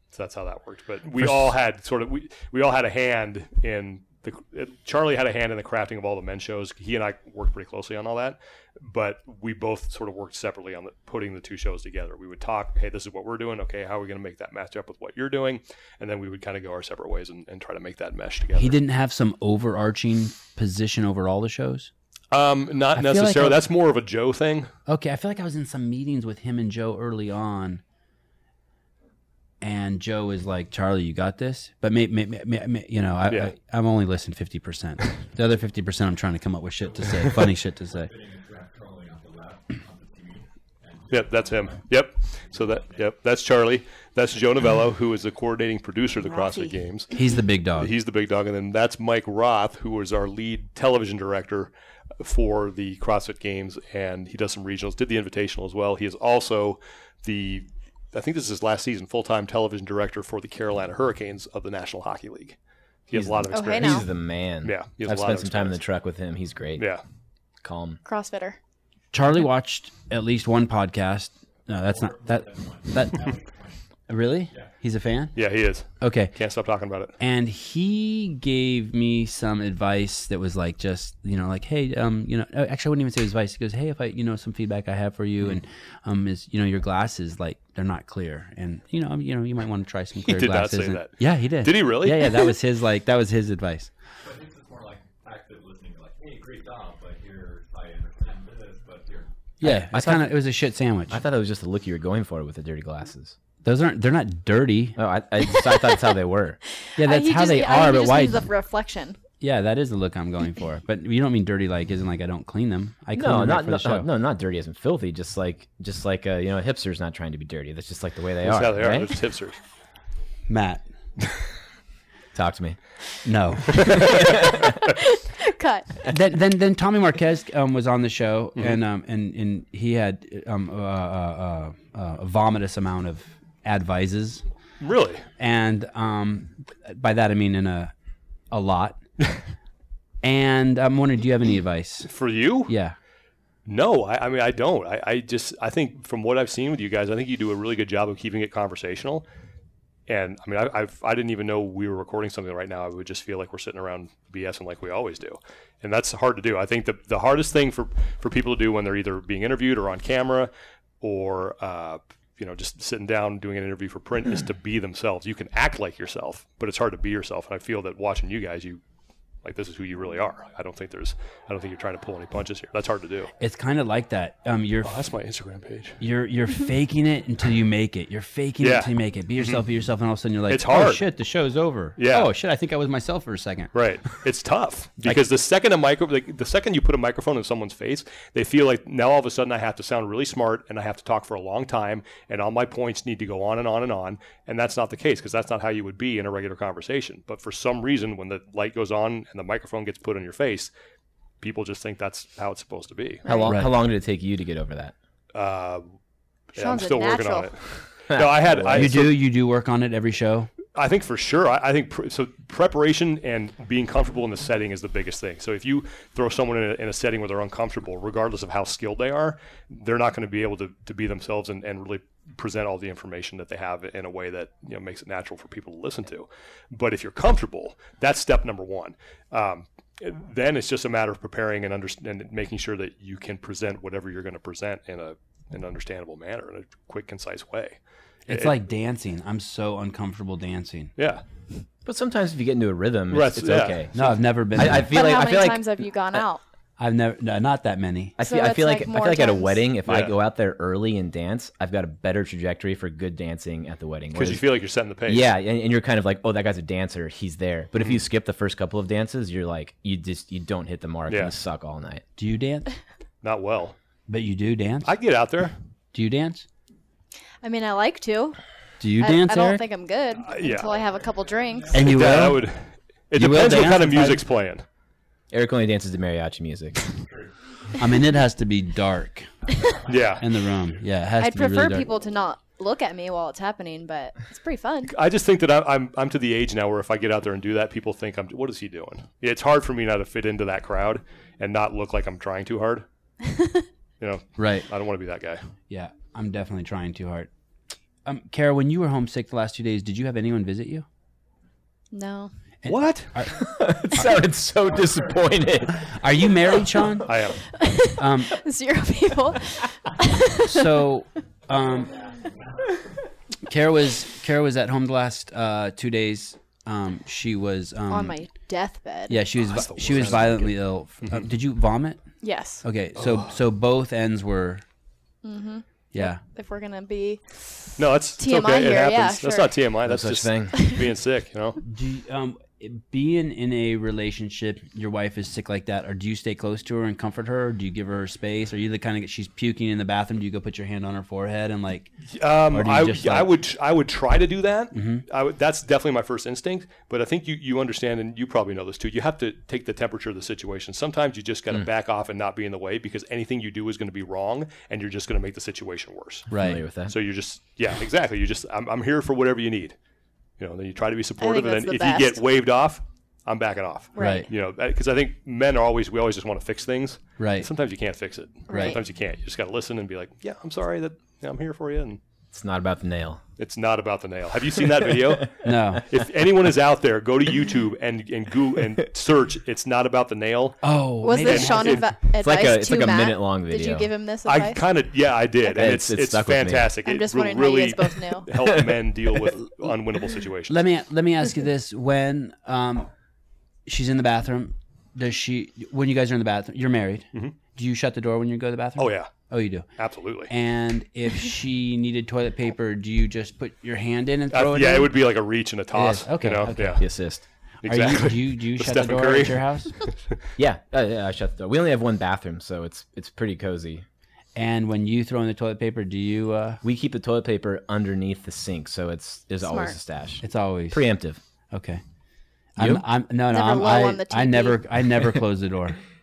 So that's how that worked. But we all had sort of we, we all had a hand in the it, Charlie had a hand in the crafting of all the men's shows. He and I worked pretty closely on all that, but we both sort of worked separately on the, putting the two shows together. We would talk, hey, this is what we're doing. Okay, how are we going to make that match up with what you're doing? And then we would kind of go our separate ways and, and try to make that mesh together. He didn't have some overarching position over all the shows. um, not feel like necessarily. I- that's more of a Joe thing. Okay, I feel like I was in some meetings with him and Joe early on, and Joe is like, "Charlie, you got this." But may, may, may, may- may- you know, I, Yeah. I, I'm only listening fifty percent. The other fifty percent, I'm trying to come up with shit to say, funny shit to say. Yep, that's him. Yep. So that yep, that's Charlie. That's Joe Novello, who is the coordinating producer of the Rocky. CrossFit Games. He's the big dog. He's the big dog, and then that's Mike Roth, who is our lead television director for the CrossFit Games, and he does some regionals, did the Invitational as well. He is also the, I think this is his last season, full time television director for the Carolina Hurricanes of the National Hockey League. He has a lot of Oh, hey experience. now. He's the man. Yeah, he has a I've lot spent of some time in the experience. truck with him. He's great. yeah, Calm. Crossfitter. Charlie watched at least one podcast. No, that's not that. That really? He's a fan. yeah, he is. Okay. Can't stop talking about it. and he gave me some advice that was like just you know like hey um you know uh, actually I wouldn't even say it was advice he goes hey if I you know some feedback I have for you and um is you know your glasses like they're not clear and you know you know you might want to try some clear did not glasses say and- that. yeah he did Did he really? yeah yeah that was his like that was his advice I think it's more like active listening, like, hey, great job, but here, I understand this, but here. yeah I, kind of it was a shit sandwich I thought that was just the look you were going for with the dirty glasses. those aren't they're not dirty Oh, I, I, just, I thought that's how they were. yeah that's Uh, he how just- they I think are he but just why means the reflection. yeah that is the look I'm going for but you don't mean dirty like isn't like I don't clean them I clean No, them not right for the no, show. no, not dirty as in filthy. Just like just like uh, you know, a hipster's not trying to be dirty. That's just like the way they That's are. how they are. They're right? just hipsters. Matt Talk to me. no. Cut. then, then, then Tommy Marquez um, was on the show, Mm-hmm. and um, and and he had um, uh, uh, uh, uh, a vomitous amount of advices, Really? and um, by that I mean in a a lot. and I'm wondering, do you have any advice? For you? Yeah, No, I, I mean I don't. I, I just I think from what I've seen with you guys, I think you do a really good job of keeping it conversational. And I mean, I, I've I didn't even know we were recording something right now. I would just feel like we're sitting around BSing like we always do, and that's hard to do. I think the the hardest thing for for people to do when they're either being interviewed or on camera, or uh, you know just sitting down doing an interview for print is to be themselves. You can act like yourself, but it's hard to be yourself. And I feel that watching you guys, you like this is who you really are. I don't think there's I don't think you're trying to pull any punches here. That's hard to do. it's kind of like that. Um, you're Oh, that's my Instagram page. you're you're faking it until you make it. You're faking it Mm-hmm. Yeah. Mm-hmm. until you make it. Be yourself, be yourself, and all of a sudden you're like, It's hard. Oh shit, the show's over. Yeah. Oh shit, I think I was myself for a second. Right. It's tough because the second a micro, like, the second you put a microphone in someone's face, they feel like now all of a sudden I have to sound really smart and I have to talk for a long time and all my points need to go on and on and on. And that's not the case because that's not how you would be in a regular conversation. But for some reason, when the light goes on and the microphone gets put on your face, people just think that's how it's supposed to be. How long? Right. How long did it take you to get over that? Uh, yeah, I'm Sean's a still working on it. natural. No, I had. I, you so- do you do work on it every show. I think for sure. I, I think pr- so. Preparation and being comfortable in the setting is the biggest thing. So if you throw someone in a, in a setting where they're uncomfortable, regardless of how skilled they are, they're not going to be able to, to be themselves and, and really present all the information that they have in a way that you know makes it natural for people to listen to. But if you're comfortable, that's step number one. Um, then it's just a matter of preparing and understand and making sure that you can present whatever you're going to present in a an understandable manner in a quick, concise way. It's It- like dancing. I'm so uncomfortable dancing. Yeah, But sometimes if you get into a rhythm, Right, it's, it's yeah. okay. No, I've never been. I, I I, feel but like how I many feel like times have you gone out? have never. No, not that many. I So feel, I it's feel like like, I more feel like at a times. wedding, if Yeah. I go out there early and dance, I've got a better trajectory for good dancing at the wedding. because you Mm-hmm. Whereas- feel like you're setting the pace. yeah, and, and you're kind of like, oh, that guy's a dancer, he's there. But if you skip the first couple of dances, you're like, you just you don't hit the mark. Yeah. and You suck all night. Do you dance? not well. But you do dance. I get out there. do you dance? I mean, I like to. Do you I, dance, I don't Eric? think I'm good Uh, yeah. until I have a couple drinks. and you Yeah, I will. would. It You will depends what dance kind of if I- music's playing. Eric only dances to mariachi music. I mean, it has to be dark Yeah, in the room. Yeah, it has I'd to be really prefer dark. people to not look at me while it's happening, but it's pretty fun. I just think that I, I'm I'm to the age now where if I get out there and do that, people think I'm. What is he doing? It's hard for me now to fit into that crowd and not look like I'm trying too hard. you know, Right. I don't want to be that guy. Yeah, I'm definitely trying too hard. Um, Kara, when you were homesick the last two days, did you have anyone visit you? No, What? it sounded so disappointed. Are you married, Sean? I am. Um, zero people. so, um, Kara was Kara was at home the last uh, two days. Um, she was um, on my deathbed. yeah. She was vi- she was violently ill. Uh, did you vomit? Yes. Okay, so so both ends were. Mm-hmm. Yeah, If we're gonna be, No, that's it's TMI okay. it here, happens. yeah, That's sure. not TMI. That's such just thing. being sick. You know. do you, um it- being in a relationship your wife is sick like that or do you stay close to her and comfort her or do you give her space are you the kind of she's puking in the bathroom do you go put your hand on her forehead and like Um, Or do you I, just, yeah, I like- Mm-hmm. would I would try to do that. I would, that's definitely my first instinct. But I think you you understand, and you probably know this too. You have to take the temperature of the situation. Sometimes you just got to Mm. back off and not be in the way because anything you do is going to be wrong, and you're just going to make the situation worse. right Familiar with that. So you're just yeah, exactly. You just I'm, I'm here for whatever you need. You know, then you try to be supportive, and that's then if the you best. get waved off, I'm backing off. Right. right. You know, because I think men are always we always just want to fix things. right Sometimes you can't fix it. Right. Sometimes you can't. You just got to listen and be like, yeah, I'm sorry that yeah, I'm here for you and. It's not about the nail. It's not about the nail. Have you seen that video? no if anyone is out there, go to YouTube and and go and search. It's not about the nail. oh Was maybe- this Sean it- advi- advice like a- it's to like a Matt? minute-long Did you video. give him this I advice? kind of yeah, I did, and it's It's- it's it's, stuck with me. fantastic. I'm It just will wondering how you really guys both know. help men deal with unwinnable situations. let me let me ask you this when um she's in the bathroom does she when you guys are in the bathroom you're married do you shut the door when you go to the bathroom Mm-hmm. Oh yeah, oh you do absolutely. and if she needed toilet paper do you just put your hand in and Uh, throw it yeah, in? it would be like a reach and a toss. is. Okay, you know? okay. Yeah, The assist. Are you- exactly. do you, do you shut Stephen the door Curry. at your house Yeah, uh, yeah, I shut the door. We only have one bathroom, so it's it's pretty cozy. And when you throw in the toilet paper, do you? Uh, We keep the toilet paper underneath the sink, so it's there's always a stash. it's always Preemptive. okay. You? I'm, I'm no no. Never I'm, low on I, the I TV. never I never close the door.